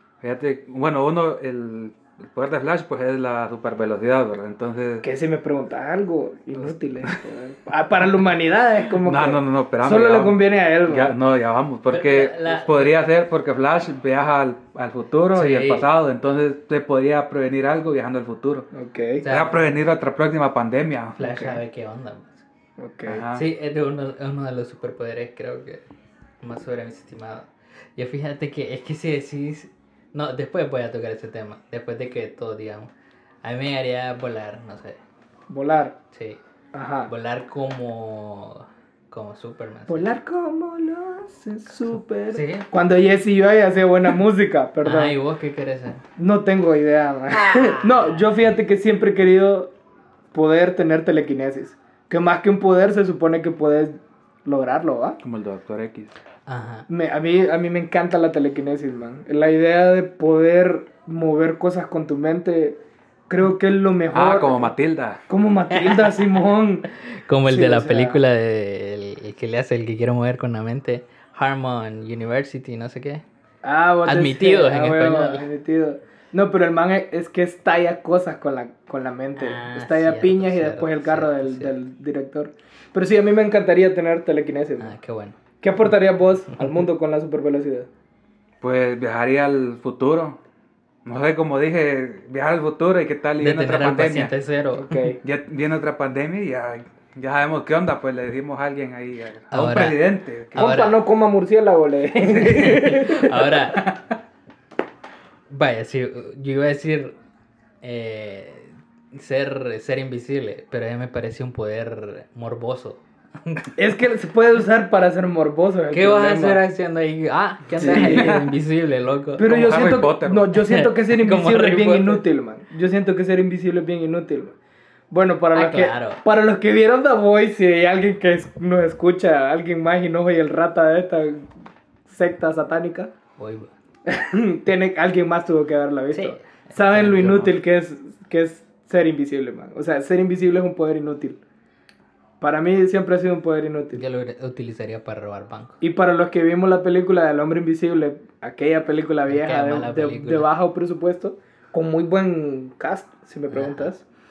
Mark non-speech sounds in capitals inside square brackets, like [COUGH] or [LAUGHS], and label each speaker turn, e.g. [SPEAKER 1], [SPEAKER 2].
[SPEAKER 1] Fíjate, bueno, uno, el, el poder de Flash, pues es la super velocidad, ¿verdad? Entonces.
[SPEAKER 2] Que si me preguntas algo inútil, es, poder. Ah, para la humanidad es como
[SPEAKER 1] No,
[SPEAKER 2] que
[SPEAKER 1] no, no, no, espérame,
[SPEAKER 2] solo
[SPEAKER 1] ya
[SPEAKER 2] le
[SPEAKER 1] vamos.
[SPEAKER 2] conviene a él.
[SPEAKER 1] Ya,
[SPEAKER 2] ¿no?
[SPEAKER 1] no, ya vamos, porque
[SPEAKER 3] Pero la- la-
[SPEAKER 1] podría ser porque Flash viaja al, al futuro y
[SPEAKER 3] Sí.
[SPEAKER 1] al pasado, entonces te podría prevenir algo viajando al futuro.
[SPEAKER 2] Ok,
[SPEAKER 3] sea,
[SPEAKER 1] Podría prevenir otra próxima pandemia.
[SPEAKER 3] Flash
[SPEAKER 2] ok. Ah.
[SPEAKER 3] sabe qué onda. pues.
[SPEAKER 2] ok.
[SPEAKER 1] Ajá.
[SPEAKER 3] Sí, es de uno, es uno de los superpoderes, creo que más sobre mis estimados. Yo fíjate que es que si decís. No, después voy a tocar ese tema. Después de que todo, digamos. A mí me haría volar, no sé.
[SPEAKER 2] Volar.
[SPEAKER 3] Sí.
[SPEAKER 2] Ajá.
[SPEAKER 3] Volar como. Como Superman.
[SPEAKER 2] Volar como lo hace súper.
[SPEAKER 3] Sí.
[SPEAKER 2] Cuando Jesse y yo hacía buena música, perdón.
[SPEAKER 3] Ah, ¿y vos qué querés ser?
[SPEAKER 2] No tengo idea, man. No, yo fíjate que siempre he querido poder tener telequinesis. Que más que un poder se supone que puedes lograrlo, ¿va?
[SPEAKER 1] Como el Doctor X.
[SPEAKER 3] Ajá.
[SPEAKER 2] Me- a, mí, a mí me encanta la telequinesis, man. La idea de poder mover cosas con tu mente, creo que es lo mejor.
[SPEAKER 1] Ah, como Matilda.
[SPEAKER 3] [LAUGHS]
[SPEAKER 2] Como Matilda Simón.
[SPEAKER 3] Como el
[SPEAKER 2] Sí,
[SPEAKER 3] de la
[SPEAKER 2] o sea-
[SPEAKER 3] película de el, el que le hace el que quiere mover con la mente. Harmon University, no sé qué.
[SPEAKER 2] Ah, vos decís-
[SPEAKER 3] Admitidos en
[SPEAKER 2] ah, huevo,
[SPEAKER 3] español.
[SPEAKER 2] admitido. No, pero el man es, es que estalla cosas con la, con la mente.
[SPEAKER 3] Ah,
[SPEAKER 2] estalla
[SPEAKER 3] cierto,
[SPEAKER 2] piñas y
[SPEAKER 3] cierto,
[SPEAKER 2] después el carro
[SPEAKER 3] cierto,
[SPEAKER 2] del,
[SPEAKER 3] cierto.
[SPEAKER 2] del director. Pero sí, a mí me encantaría tener telequinesis. man.
[SPEAKER 3] Ah, qué bueno.
[SPEAKER 2] ¿Qué aportarías
[SPEAKER 3] [LAUGHS]
[SPEAKER 2] vos al mundo con la supervelocidad?
[SPEAKER 1] Pues viajaría al futuro. No sé, como dije, viajar al futuro y qué tal y viene
[SPEAKER 3] Detener
[SPEAKER 1] otra
[SPEAKER 3] al
[SPEAKER 1] pandemia.
[SPEAKER 3] paciente cero. [LAUGHS]
[SPEAKER 2] Ok.
[SPEAKER 1] Ya viene otra pandemia y ya, ya sabemos qué onda, pues le decimos a alguien ahí, a, a un
[SPEAKER 3] Ahora-
[SPEAKER 1] presidente.
[SPEAKER 3] Ahora-
[SPEAKER 2] Compa, no coma
[SPEAKER 3] [LAUGHS]
[SPEAKER 2] murciélago, le.
[SPEAKER 3] Ahora, vaya, si yo iba a decir eh, ser, ser invisible, pero ya me parece un poder morboso.
[SPEAKER 2] es que se puede usar para ser morboso. es el
[SPEAKER 3] ¿Qué vas a
[SPEAKER 2] problema.
[SPEAKER 3] hacer haciendo ahí? Ah, ¿qué andas ahí de invisible, loco?
[SPEAKER 2] Pero
[SPEAKER 1] Como
[SPEAKER 2] yo
[SPEAKER 1] Harry
[SPEAKER 2] siento,
[SPEAKER 1] Potter,
[SPEAKER 2] no,
[SPEAKER 1] man.
[SPEAKER 2] yo siento que ser
[SPEAKER 3] Como
[SPEAKER 2] invisible es
[SPEAKER 3] Harry
[SPEAKER 2] bien
[SPEAKER 3] Potter.
[SPEAKER 2] inútil, man. Yo siento que ser invisible es bien inútil, man. Bueno, para,
[SPEAKER 3] Ah,
[SPEAKER 2] los
[SPEAKER 3] claro.
[SPEAKER 2] que, para los que vieron The Voice, si hay alguien que es- nos escucha, alguien más y no soy el rata de esta secta satánica, [CLEARS THROAT]
[SPEAKER 3] Uy, va.
[SPEAKER 2] tiene, alguien más tuvo que haberla visto.
[SPEAKER 3] Sí.
[SPEAKER 2] Saben lo
[SPEAKER 3] Yo no.
[SPEAKER 2] inútil que es, que es ser invisible, man. O sea, ser invisible es un poder inútil. Para mí siempre ha sido un poder inútil.
[SPEAKER 3] Yo lo hubiera- utilizaría para robar bancos.
[SPEAKER 2] Y para los que vimos la película del Hombre Invisible, aquella película
[SPEAKER 3] Aquella
[SPEAKER 2] vieja de,
[SPEAKER 3] mala
[SPEAKER 2] de-
[SPEAKER 3] película.
[SPEAKER 2] de bajo presupuesto, con muy buen cast, si me preguntas.